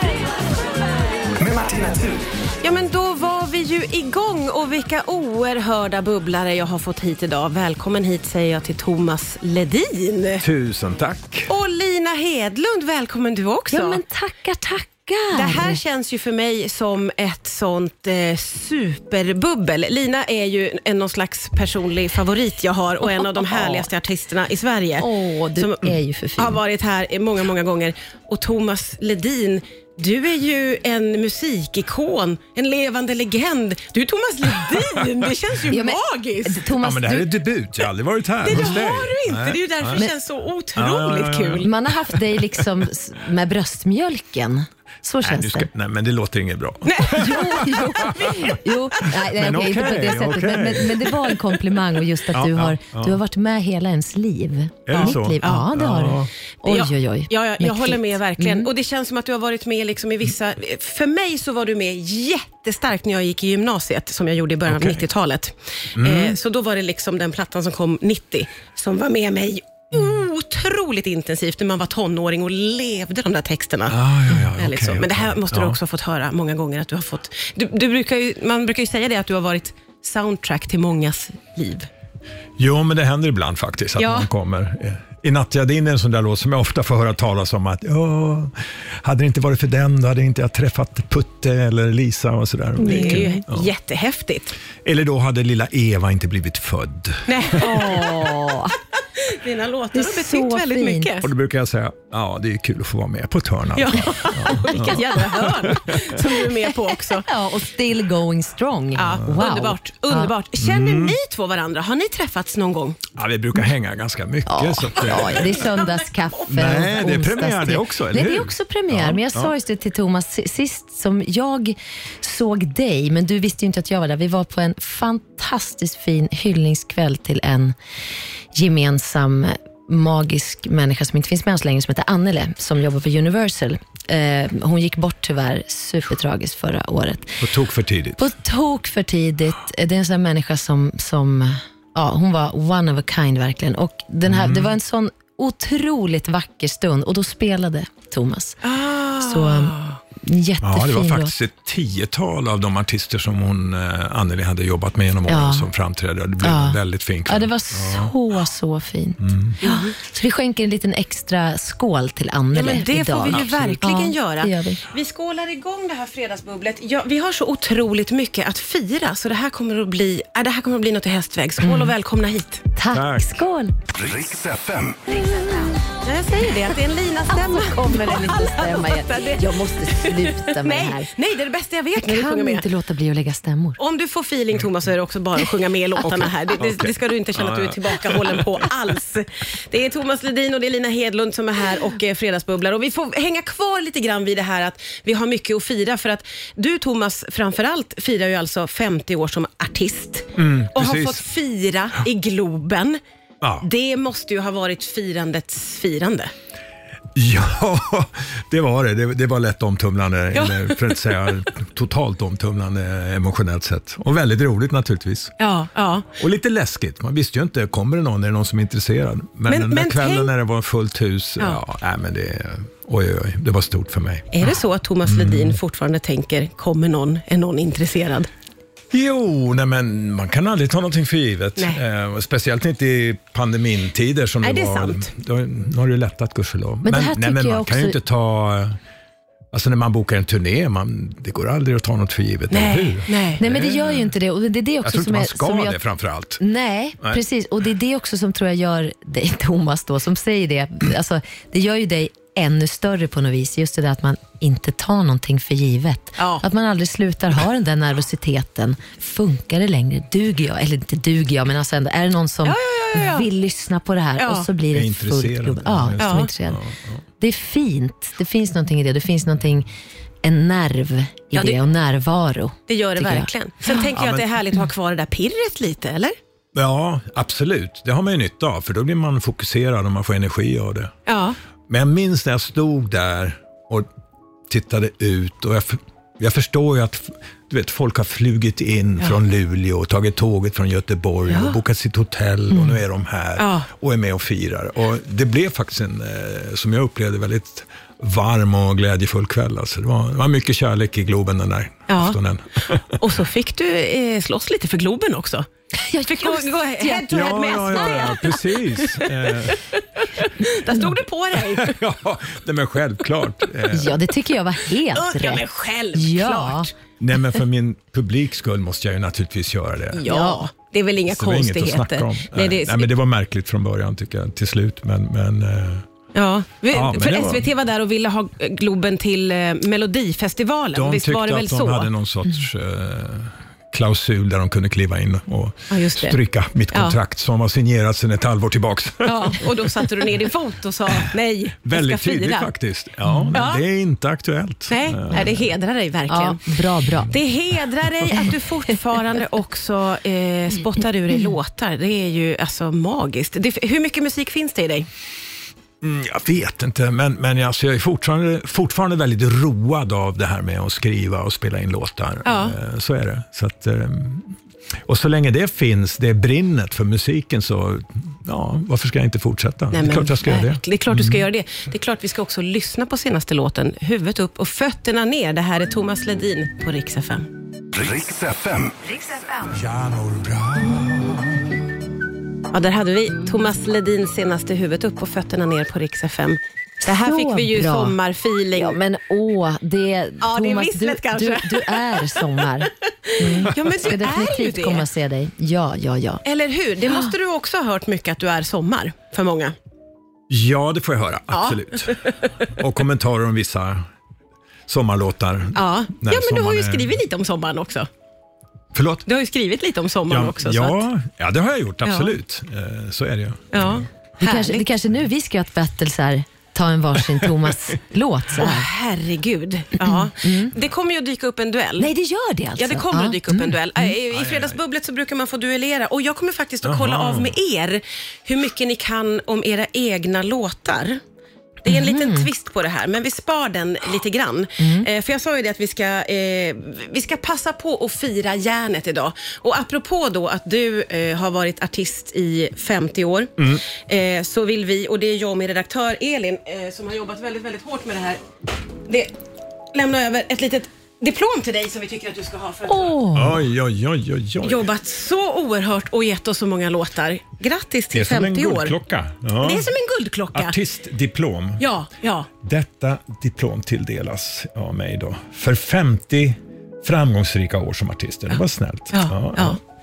med Martina Thun. Ja, men då var vi ju igång och vilka oerhörda bubblare jag har fått hit idag. Välkommen hit säger jag till Thomas Ledin. Tusen tack. Och Lina Hedlund, välkommen du också. Ja men tackar, tackar. Det här känns ju för mig som ett sånt eh, superbubbel. Lina är ju en, någon slags personlig favorit jag har och en av de härligaste artisterna i Sverige. Åh, du som är ju för fin. har varit här i många, många gånger. Och Thomas Ledin, du är ju en musikikon, en levande legend. Du är Thomas Ledin, det känns ju Ja, men- magiskt. Thomas, Ja, men det här du- är debut. Jag har aldrig varit här Det hos dig. har du inte, Nej. det är ju därför det känns så Ja, ja, otroligt ja, ja. kul. man har haft dig liksom s- med bröstmjölken. Så Nej, känns du ska, det. nej, men det låter inget bra. Jo, jo, jo. Nej, nej, Men okej, inte på okej, det sättet. Men, okej. men, men det var en komplimang och just att Ja, du, ja, har, ja. du har varit med hela ens liv. Är det Mitt så? liv. Ja, det har du. Ja. Oj, Ja, oj, oj. Ja, ja, jag Mäktigt. håller med verkligen. Och Det känns som att du har varit med liksom i vissa... För mig så var du med jättestarkt när jag gick i gymnasiet, som jag gjorde i början Okej. av 90-talet. Eh, så då var det liksom den plattan som kom 90, som var med mig otroligt intensivt när man var tonåring och levde de där texterna. Ah, ja, ja, Eller okej, så. Men det här okej. måste du Ja. också ha fått höra många gånger. Att du har fått, du, du brukar ju, man brukar ju säga det att du har varit soundtrack till mångas liv. Jo, men det händer ibland faktiskt att Ja. någon kommer. eh, I nattjardin är en sån där låt som jag ofta får höra talas om att ja, hade det inte varit för den då hade inte jag träffat Putte eller Lisa och sådär. Och Det är ju kul. Ja. jättehäftigt. Eller då hade lilla Eva inte blivit född. Nej, Åh, dina låtar Det är har så betytt väldigt fint. mycket. Och då brukar jag säga, ja det är kul att få vara med på ett hörn. alltså." Ja, och vilket jävla hörn som du är med på också. ja, och still going strong. Ja, wow. Mm. Underbart. underbart. Känner ni två varandra? Har ni träffats någon gång? Ja, vi brukar hänga ganska mycket. Ja, Så att, ja, eh, det är söndagskaffe Nej, och det är onsdagste. premiär det också, eller Nej, det är hur? också premiär. Ja, men jag ja. sa just det till Thomas si- sist, som jag såg dig, men du visste ju inte att jag var där. Vi var på en fantastiskt fin hyllningskväll till en gemensam magisk människa som inte finns med oss längre, som heter Annele, som jobbar på Universal. Eh, hon gick bort tyvärr supertragiskt förra året. på tok för tidigt. På tok för tidigt. Eh, Det är en sån där människa som, som ja, hon var one of a kind verkligen. Och den här, Det var en sån otroligt vacker stund och då spelade Thomas. Så Ah. um, jättefin Ja, det var låt. faktiskt ett tiotal av de artister som hon, eh, Anneli hade jobbat med genom åren Ja. som framträdde. Det blev Ja. en väldigt fin Ja, kväll. det var så, så fint. Mm. Ja, så vi skänker en liten extra skål till Ja, Anneli men det idag. får vi ju verkligen Ja, göra. Det gör vi. Vi skålar igång det här fredagsbubblet. Ja, vi har så otroligt mycket att fira, så det här kommer att bli, äh, det här kommer att bli något i hästväg. Skål Mm. och välkomna hit. Tack, Tack. skål. Rix FM. Ja, jag säger det, att det är en linastämma. Kommer en liten stämma igen. Jag måste sluta med det Nej, här. nej, det är det bästa jag vet. när du Jag sjunger kan med. inte låta bli att lägga stämmor. Om du får feeling Thomas så är det också bara att sjunga med i låtarna här. Det, det, det ska du inte känna att du är tillbakahållen på alls. Det är Thomas Ledin och det är Lina Hedlund som är här och eh, Fredagsbubblar. Och vi får hänga kvar lite grann vid det här att vi har mycket att fira. För att du Thomas framförallt firar ju alltså 50 år som artist och har Mm, precis. fått fira i Globen. Ja. Det måste ju ha varit firandets firande. Ja, det var det. Det, det var lätt omtumlande, Ja. eller för att inte säga totalt omtumlande emotionellt sett. Och väldigt roligt naturligtvis. Ja, ja. Och lite läskigt. Man visste ju inte, kommer det någon? Är det någon som är intresserad? Men, Men- den där men kvällen tänk- när det var fullt hus, ja. nej, men det, oj, oj, oj, det var stort för mig. Är det så att Thomas Ledin fortfarande tänker, kommer någon, är någon intresserad? Jo, nej men man kan aldrig ta någonting för givet. Nej. Eh, speciellt inte i pandemintider som Nej, det det är var. sant. Då, nu har det ju lättat gudskelov. Men det här nej, men tycker man jag kan ju också- inte ta... eh, Alltså när man bokar en turné, man, det går aldrig att ta något för givet, eller hur? nej. Nej, men det gör ju inte det. Och det, det är det Jag också tror inte som man är, ska som jag, det framför allt. Nej, Nej. precis. Och det är det också som tror jag gör dig, Thomas, då, som säger det. Alltså, det gör ju dig ännu större på något vis. Just det där att man inte tar någonting för givet. Ja. Att man aldrig slutar ha den där nervositeten. Funkar det längre? Duger jag? Eller inte duger jag, men alltså ändå, är det någon som vill lyssna på det här? Ja. Och så blir Är det fullt intresserad. klubb. Ja, Ja, just som det. är intresserad. Det är fint. Det finns någonting i det. Det finns någonting, en nerv i Ja, det- det och närvaro. Det gör det tycker jag. verkligen. Sen tänker jag att det är härligt att ha kvar det där pirret lite, eller? Ja, absolut. Det har man ju nytta av, för då blir man fokuserad och man får energi av det. Ja. Men jag minns när jag stod där och tittade ut och jag f- Jag förstår ju att du vet, folk har flugit in från Luleå, och tagit tåget från Göteborg och bokat sitt hotell och nu är de här Mm. Ja. och är med och firar. Och det blev faktiskt en, eh, som jag upplevde, väldigt varm och glädjefull kväll. Alltså det, var, det var mycket kärlek i Globen den där Ja. aftonen. Och så fick du eh, slåss lite för Globen också. Jag Fick gå, gå head to head Ja, med ja, SD. ja, ja, precis. Eh, Där stod du på dig. ja, nej, men självklart. Eh, Ja, det tycker jag var helt Ja, men rätt. självklart. nej, men för min publiks skull måste jag ju naturligtvis göra det. Ja, det är väl inga Så det var inget att konstigheter. snacka om. Nej, Nej, det, nej, men det var märkligt från början tycker jag, till slut. Men, men, eh, ja. Vi, Ja, men för det var- SVT var där och ville ha eh, Globen till eh, Melodifestivalen. de Visst tyckte var det väl att de så? hade någon sorts eh, klausul där de kunde kliva in och Ja, just det. stryka mitt Ja. kontrakt som var signerat sedan ett halvår tillbaka. Ja, och då satte du ner din fot och sa nej, jag Väldigt ska tydligt fira. faktiskt. Ja, men Ja. Det är inte aktuellt. Nej, Eh, nej, det hedrar dig verkligen. Ja, bra, bra. Det hedrar dig att du fortfarande också eh, spottar ur dig låtar. Det är ju alltså magiskt. Det, hur mycket musik finns det i dig? Mm, Jag vet inte, men, men alltså, jag är fortfarande, fortfarande väldigt road av det här med att skriva och spela in låtar. Ja. Eh, Så är det. Så att, eh, och så länge det finns, det brinnet för musiken, så ja, varför ska jag inte fortsätta? det är klart jag ska göra det. Mm. verkligen. Det är klart du ska göra det. Det är klart vi ska också lyssna på senaste låten, huvudet upp och fötterna ner. Det här är Thomas Ledin på Rix FM. Riks FM. Ja, mår bra. Ja, där hade vi Thomas Ledin senaste huvudet upp och fötterna ner på Rix FM. Det här Så fick vi ju bra. sommarfeeling. Ja, men åh, Ja, det, det är Thomas, visslet du, kanske. du, du är sommar. Ja, men Jag du ska är ju definitivt komma det. och se dig. Ja, ja, ja. Eller hur? Det måste du också ha hört mycket att du är sommar för många. Ja, det får jag höra. Absolut. Och kommentarer om vissa sommarlåtar. Ja, När ja men du har ju sommaren är- skrivit lite om sommaren också. Förlåt? Du har ju skrivit lite om sommaren Ja, också. Så att, ja, ja, det har jag gjort. Absolut. Eh, Så är det ju. ja. Det kanske, det Härligt. kanske nu vi ska göra ett battle, så här, ta en varsin Thomas-låt. så Åh, här. herregud. Ja. Det kommer ju att dyka upp en duell. Mm. Nej, Mm. det gör det alltså. Ja, det kommer att dyka upp en duell. Äh, I aj, Fredagsbubblet så brukar man få duellera och jag kommer faktiskt att Jaha. kolla av med er hur mycket ni kan om era egna låtar. Det är en liten twist på det här, men vi spar den lite grann. Eh, för jag sa ju det att vi ska, eh, vi ska passa på att fira järnet idag. Och apropå då att du eh, har varit artist i 50 år, Mm. eh, så vill vi, och det är jag och min redaktör Elin, eh, som har jobbat väldigt, väldigt hårt med det här, det, lämna över ett litet diplom till dig som vi tycker att du ska ha för att du Åh, Oj, oj, oj, oj. har oj. jobbat så oerhört och gett oss så många låtar. Grattis Det är till som en 50 år. guldklocka. Ja. Det är som en guldklocka. Artistdiplom. Ja, ja. Detta diplom tilldelas av mig då för 50 framgångsrika år som artist. Det var snällt. Ja, ja.